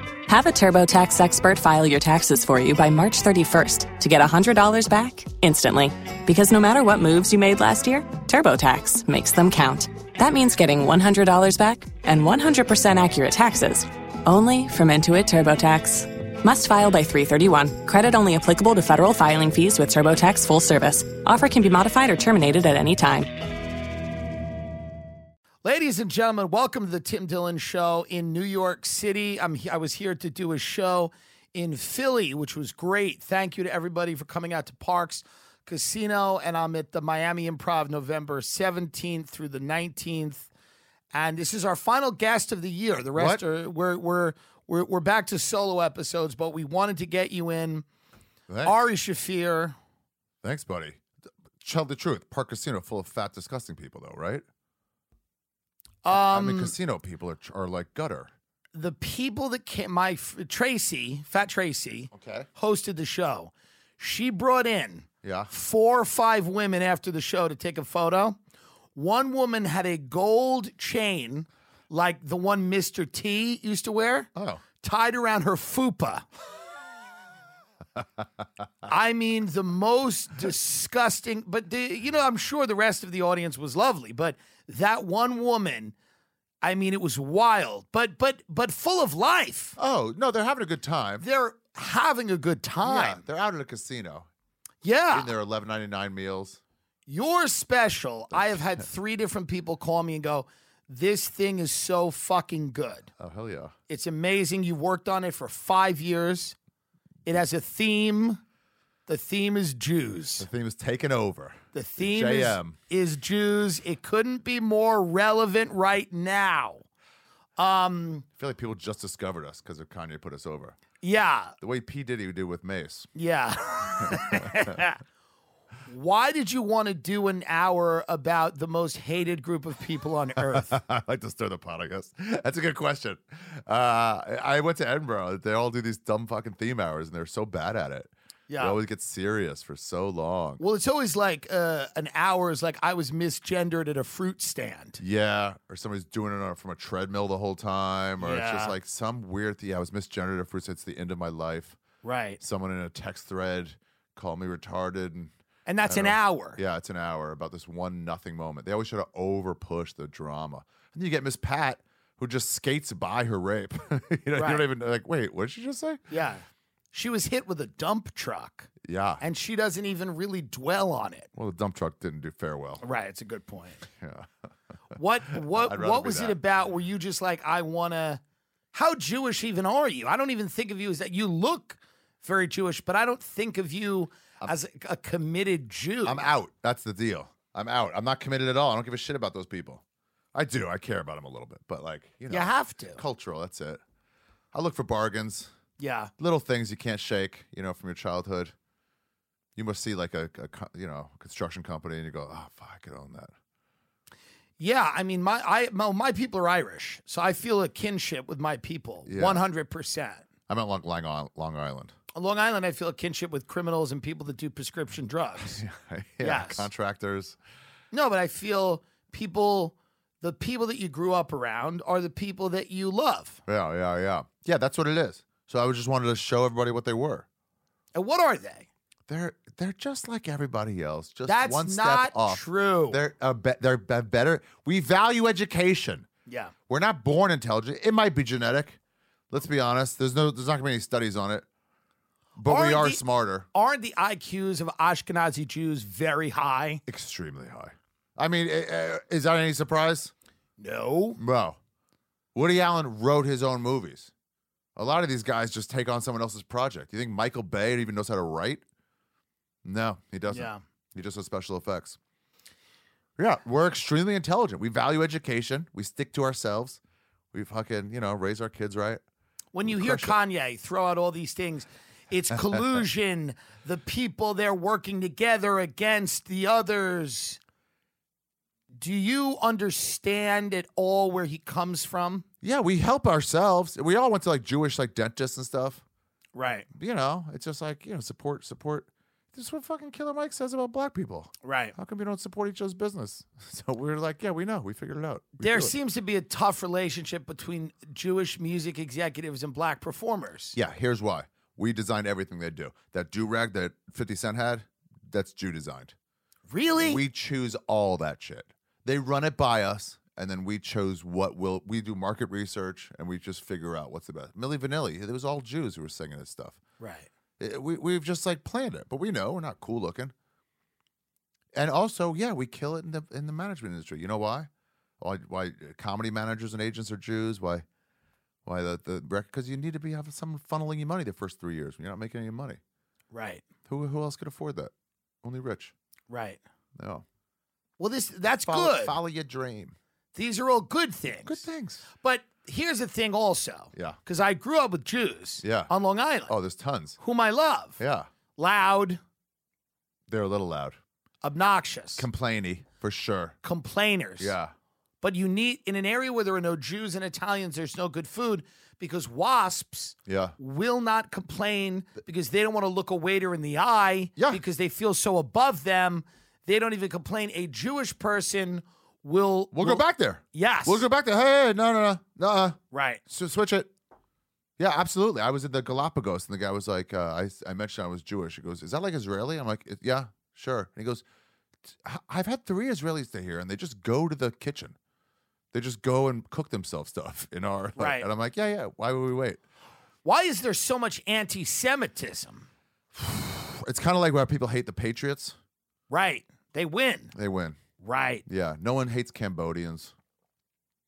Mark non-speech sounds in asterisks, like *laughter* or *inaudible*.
Have a TurboTax expert file your taxes for you by March 31st to get $100 back instantly. Because no matter what moves you made last year, TurboTax makes them count. That means getting $100 back and 100% accurate taxes only from Intuit TurboTax. Must file by 331. Credit only applicable to federal filing fees with TurboTax full service. Offer can be modified or terminated at any time. Ladies and gentlemen, welcome to the Tim Dillon Show in New York City. I'm he- I was here to do a show in Philly, which was great. Thank you to everybody for coming out to Parks Casino, and I'm at the Miami Improv November 17th through the 19th. And this is our final guest of the year. The rest What? are we're we're we're we're back to solo episodes, but we wanted to get you in. Thanks. Ari Shafir. Thanks, buddy. Tell the truth. Park Casino full of fat, disgusting people, though, right? I mean, Um, casino people are, are like gutter. the people that came, my f- Tracy, Fat Tracy, Okay. hosted the show. She brought in Yeah. four or five women after the show to take a photo. One woman had a gold chain, like the one Mr. T used to wear, Oh, tied around her fupa. I mean, the most disgusting, but the, you know, I'm sure the rest of the audience was lovely, but that one woman, I mean, it was wild, but but but full of life. oh no, they're having a good time. They're having a good Yeah, time. they're out at a casino. Yeah. In their eleven ninety nine meals. You're *laughs* special. I have had three different people call me and go, This thing is so fucking good. Oh hell yeah. It's amazing. You worked on it for five years. It has a theme. The theme is The Jews. theme is taken over. The theme is, JM. is Jews. It couldn't be more relevant right now. Um, I feel like people just discovered us because of Kanye put us over. yeah, The way P Diddy did with Mace. yeah. *laughs* Why did you want to do an hour about the most hated group of people on earth? *laughs* *laughs* I like to stir the pot, I guess. That's a good question. Uh, I I went to Edinburgh. They all do these dumb fucking theme hours, and they're so bad at it. They Yeah. always get serious for so long. Well, it's always like uh, an hour is like I was misgendered at a fruit stand. Yeah, or somebody's doing it on, from a treadmill the whole time, or it's Yeah. just like some weird thing. I was misgendered at first. It's the end of my life. Right. Someone in a text thread called me retarded, and And that's an hour. yeah, it's an hour about this one nothing moment. They always try to over push the drama, and then you get Miss Pat who just skates by her rape. *laughs* you, know, you Right. don't even like. Wait, what did she just say? Yeah. She was hit with a dump truck Yeah. and she doesn't even really dwell on it. well, the dump truck didn't do fair well. Right, it's a good point. *laughs* What what I'd rather what be was it that. about were you just like I want to How Jewish even are you? I don't even think of you as that. You look very Jewish, but I don't think of you as a, a committed Jew. I'm out. That's the deal. I'm out. I'm not committed at all. I don't give a shit about those people. I do. I care about them a little bit, but like you know, You have to. cultural. That's it. I look for bargains, Yeah. little things you can't shake. You know, from your childhood. You must see like a, a co- you know construction company, and you go, oh fuck, I could own that. Yeah, I mean, my I my, my people are Irish, so I feel a kinship with my people, Yeah. one hundred percent. I'm at Long, Lang- Long, Island. *laughs* On Long Island, I feel a kinship with criminals and people that do prescription *laughs* drugs. yeah, Yes. contractors. no, but I feel people, the people that you grew up around, are the people that you love. Yeah, yeah, yeah, yeah. That's what it is. So I was just wanted to show everybody what they were. And what are they? They're they're just like everybody else. Just That's one not step off. true. They're a be- they're be- better. We value education. yeah, We're not born intelligent. It might be genetic. Let's be honest. There's no there's not gonna be any studies on it. But we Aren't are the- smarter. aren't the IQs of Ashkenazi Jews very high? Extremely high. I mean, eh, eh, is that any surprise? No. Bro, Woody Allen wrote his own movies. A lot of these guys just take on someone else's project. You think Michael Bay even knows how to write? No, he doesn't. Yeah. He just does special effects. Yeah, we're extremely intelligent. We value education. We stick to ourselves. We fucking, you know, raise our kids right. When you hear Kanye throw out all these things, *laughs* it's collusion, the people they're working together against the others. Do you understand at all where he comes from? Yeah, we help ourselves. We all went to like Jewish like dentists and stuff. Right. You know, it's just like, you know, support support This is what fucking Killer Mike says about black people. Right. How come you don't support each other's business? *laughs* So we are like, yeah, we know. We figured it out. We There do it. seems to be a tough relationship between Jewish music executives and black performers. Yeah, here's why. We designed everything they do. That do rag that 50 Cent had, that's Jew designed. Really? We choose all that shit. They run it by us, and then we chose what will we do market research, and we just figure out what's the best. Millie Vanilli, it was all Jews who were singing this stuff. right. It- Eh, we we've just like planned it, but we know we're not cool looking. And also, yeah, we kill it in the in the management industry. You know why? Why, why eh, comedy managers and agents are Jews? Why? Why the the because you need to be having someone funneling you money the first three years when you're not making any money. Right. Who who else could afford that? Only rich. Right. No. Well, this that's Follow, good. follow your dream. These are all good things. Good things. But here's the thing, also. Yeah. Because I grew up with Jews. Yeah. On Long Island, Oh, there's tons. whom I love. Yeah. Loud, They're a little loud. obnoxious, Complainy for sure. complainers. Yeah. But you need in an area where there are no Jews and Italians, there's no good food because wasps Yeah. will not complain because they don't want to look a waiter in the eye Yeah. because they feel so above them. They don't even complain. A Jewish person will We'll will- go back there. Yes. We'll go back there. Hey, no, no, no, no. Right. So switch it. Yeah, absolutely. I was at the Galapagos, and the guy was like, uh, I, I mentioned I was Jewish. He goes, Is that like Israeli? I'm like, "It- Yeah, sure. And he goes, "I- I've had three Israelis to here, and they just go to the kitchen. They just go and cook themselves stuff in our. like-" Right. And I'm like, Yeah, yeah. Why would we wait? Why is there so much anti Semitism? It's kind of like why people hate the Patriots. Right. They win. They win. Right. Yeah. No one hates Cambodians. *laughs*